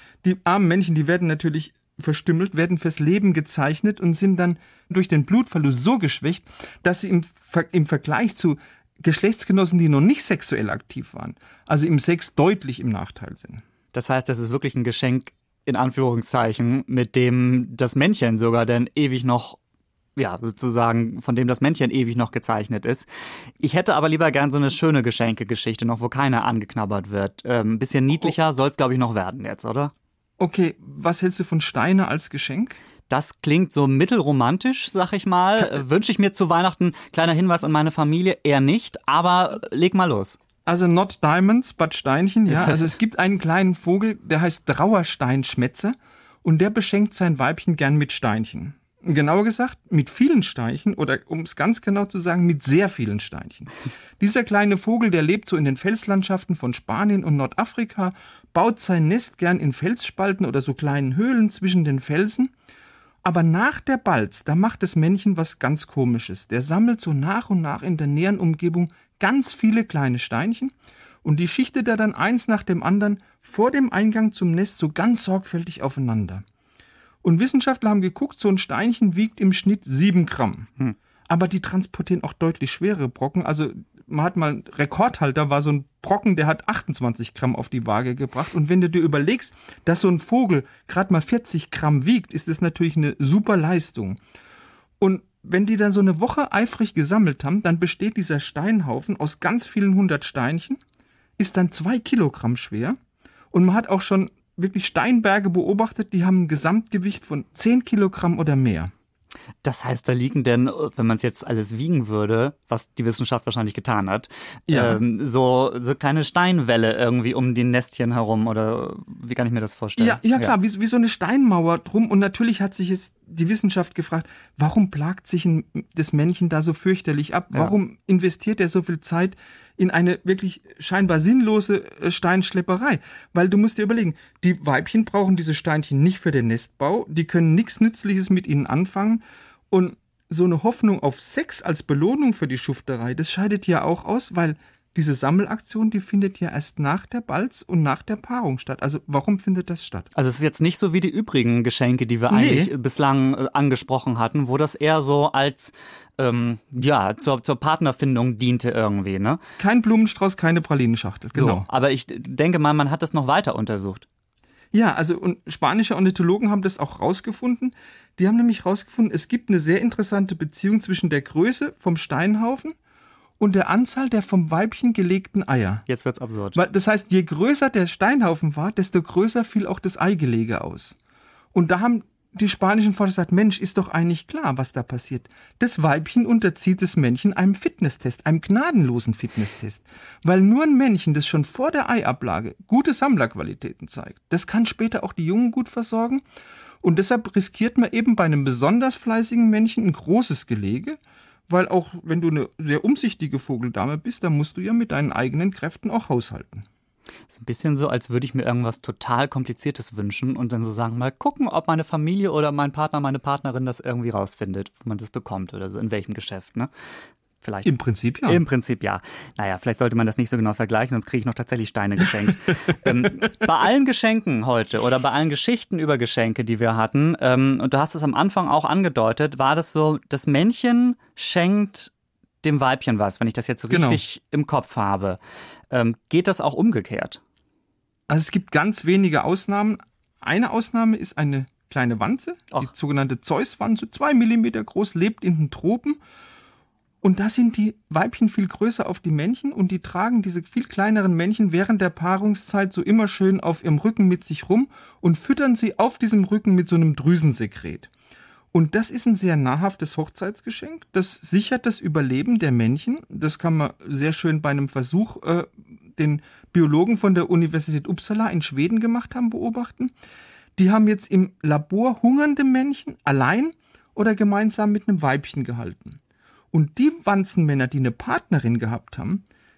Die armen Männchen, die werden natürlich verstümmelt, werden fürs Leben gezeichnet und sind dann durch den Blutverlust so geschwächt, dass sie im, Ver im Vergleich zu Geschlechtsgenossen, die noch nicht sexuell aktiv waren, also im Sex deutlich im Nachteil sind. Das heißt, das ist wirklich ein Geschenk in Anführungszeichen, mit dem das Männchen sogar dann ewig noch ja, sozusagen, von dem das Männchen ewig noch gezeichnet ist. Ich hätte aber lieber gern so eine schöne Geschenkegeschichte noch, wo keiner angeknabbert wird. Ähm, ein bisschen niedlicher soll es, glaube ich, noch werden jetzt, oder? Okay, was hältst du von Steine als Geschenk? Das klingt so mittelromantisch, sag ich mal. Wünsche ich mir zu Weihnachten, kleiner Hinweis an meine Familie, eher nicht, aber leg mal los. Also not diamonds, but Steinchen, ja. Also es gibt einen kleinen Vogel, der heißt Trauersteinschmätze und der beschenkt sein Weibchen gern mit Steinchen. Genauer gesagt, mit vielen Steinchen oder um es ganz genau zu sagen, mit sehr vielen Steinchen. Dieser kleine Vogel, der lebt so in den Felslandschaften von Spanien und Nordafrika, baut sein Nest gern in Felsspalten oder so kleinen Höhlen zwischen den Felsen. Aber nach der Balz, da macht das Männchen was ganz Komisches. Der sammelt so nach und nach in der näheren Umgebung ganz viele kleine Steinchen und die schichtet er dann eins nach dem anderen vor dem Eingang zum Nest so ganz sorgfältig aufeinander. Und Wissenschaftler haben geguckt, so ein Steinchen wiegt im Schnitt sieben Gramm. Hm. Aber die transportieren auch deutlich schwere Brocken. Also man hat mal einen Rekordhalter, war so ein Brocken, der hat 28 Gramm auf die Waage gebracht. Und wenn du dir überlegst, dass so ein Vogel gerade mal 40 Gramm wiegt, ist das natürlich eine super Leistung. Und wenn die dann so eine Woche eifrig gesammelt haben, dann besteht dieser Steinhaufen aus ganz vielen hundert Steinchen, ist dann zwei Kilogramm schwer. Und man hat auch schon wirklich Steinberge beobachtet, die haben ein Gesamtgewicht von 10 Kilogramm oder mehr. Das heißt, da liegen denn, wenn man es jetzt alles wiegen würde, was die Wissenschaft wahrscheinlich getan hat, ja. ähm, so, so kleine Steinwälle irgendwie um die Nestchen herum oder wie kann ich mir das vorstellen? Ja, ja klar, ja. Wie, wie so eine Steinmauer drum und natürlich hat sich jetzt die Wissenschaft gefragt, warum plagt sich ein, das Männchen da so fürchterlich ab? Warum investiert er so viel Zeit in eine wirklich scheinbar sinnlose äh, Steinschlepperei? Weil du musst dir überlegen, die Weibchen brauchen diese Steinchen nicht für den Nestbau, die können nichts Nützliches mit ihnen anfangen und so eine Hoffnung auf Sex als Belohnung für die Schufterei, das scheidet ja auch aus, weil diese Sammelaktion, die findet ja erst nach der Balz und nach der Paarung statt. Also warum findet das statt? Also es ist jetzt nicht so wie die übrigen Geschenke, die wir nee. eigentlich bislang äh, angesprochen hatten, wo das eher so als ähm, ja zur, zur Partnerfindung diente irgendwie, ne? Kein Blumenstrauß, keine Pralinenschachtel, genau. So, aber ich denke mal, man hat das noch weiter untersucht. Ja, also und spanische Ornithologen haben das auch rausgefunden. Die haben nämlich rausgefunden, es gibt eine sehr interessante Beziehung zwischen der Größe vom Steinhaufen und der Anzahl der vom Weibchen gelegten Eier. Jetzt wird's absurd. Weil, das heißt, je größer der Steinhaufen war, desto größer fiel auch das Eigelege aus. Und da haben die spanischen Forscher gesagt, Mensch, ist doch eigentlich klar, was da passiert. Das Weibchen unterzieht das Männchen einem Fitnesstest, einem gnadenlosen Fitnesstest. Weil nur ein Männchen, das schon vor der Eiablage gute Sammlerqualitäten zeigt, das kann später auch die Jungen gut versorgen. Und deshalb riskiert man eben bei einem besonders fleißigen Männchen ein großes Gelege, weil auch wenn du eine sehr umsichtige Vogeldame bist, dann musst du ja mit deinen eigenen Kräften auch haushalten. Ist ein bisschen so, als würde ich mir irgendwas total Kompliziertes wünschen und dann so sagen, mal gucken, ob meine Familie oder mein Partner, meine Partnerin das irgendwie rausfindet, wo man das bekommt oder so, in welchem Geschäft. Ne? Vielleicht. Im Prinzip ja. Im Prinzip ja. Naja, vielleicht sollte man das nicht so genau vergleichen, sonst kriege ich noch tatsächlich Steine geschenkt. ähm, bei allen Geschenken heute oder bei allen Geschichten über Geschenke, die wir hatten, ähm, und du hast es am Anfang auch angedeutet, war das so, das Männchen schenkt dem Weibchen was, wenn ich das jetzt genau. richtig genau. im Kopf habe. Ähm, geht das auch umgekehrt? Also es gibt ganz wenige Ausnahmen. Eine Ausnahme ist eine kleine Wanze, Ach. die sogenannte Zeus-Wanze, zwei Millimeter groß, lebt in den Tropen. Und da sind die Weibchen viel größer auf die Männchen und die tragen diese viel kleineren Männchen während der Paarungszeit so immer schön auf ihrem Rücken mit sich rum und füttern sie auf diesem Rücken mit so einem Drüsensekret. Und das ist ein sehr nahrhaftes Hochzeitsgeschenk. Das sichert das Überleben der Männchen. Das kann man sehr schön bei einem Versuch, äh, den Biologen von der Universität Uppsala in Schweden gemacht haben, beobachten. Die haben jetzt im Labor hungernde Männchen allein oder gemeinsam mit einem Weibchen gehalten. Und die Wanzenmänner, die eine Partnerin gehabt haben,